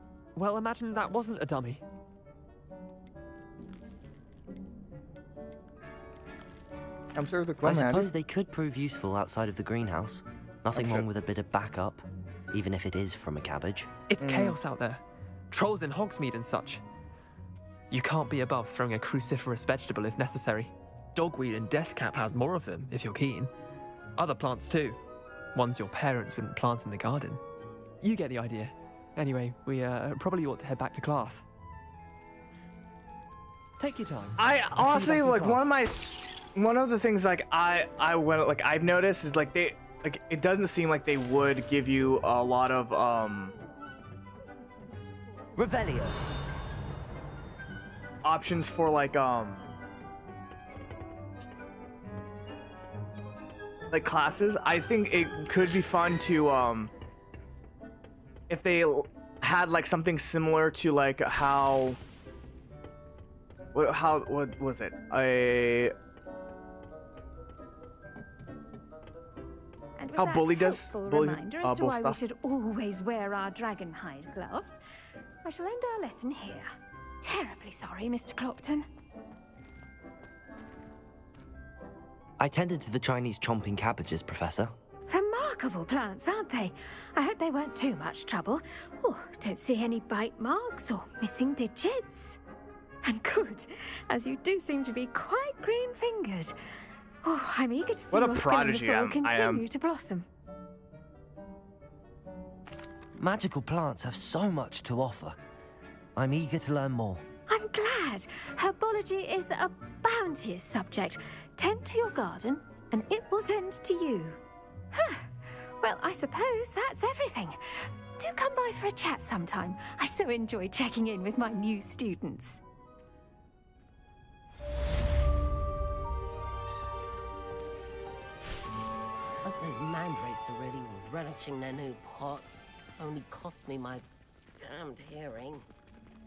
well, imagine that wasn't a dummy. I'm sure the I suppose they could prove useful outside of the greenhouse. Nothing sure. wrong with a bit of backup, even if it is from a cabbage. It's chaos out there. Trolls in Hogsmeade and such. You can't be above throwing a cruciferous vegetable if necessary. Dogweed and Deathcap has more of them, if you're keen. Other plants too. Ones your parents wouldn't plant in the garden. You get the idea. Anyway, we uh, probably ought to head back to class. Take your time. I I'll see you honestly back like one of my one of the things like I I went like I've noticed is like they like it doesn't seem like they would give you a lot of um Revelio! options for like um like classes. I think it could be fun to um if they had like something similar to like how how what was it? A How that Bully does- helpful Bully- reminder uh, as to why stuff. we should always wear our dragon hide gloves, I shall end our lesson here. Terribly sorry, Mr. Clopton. I tended to the Chinese chomping cabbages, Professor. Remarkable plants, aren't they? I hope they weren't too much trouble. Oh, don't see any bite marks or missing digits. And good, as you do seem to be quite green-fingered. Oh, I'm eager to see What a skill in the prodigy soil I'm- I am. continue to blossom. Magical plants have so much to offer. I'm eager to learn more. I'm glad. Herbology is a bounteous subject. Tend to your garden, and it will tend to you. Huh. Well, I suppose that's everything. Do come by for a chat sometime. I so enjoy checking in with my new students. Those mandrakes are really relishing their new pots. Only cost me my damned hearing.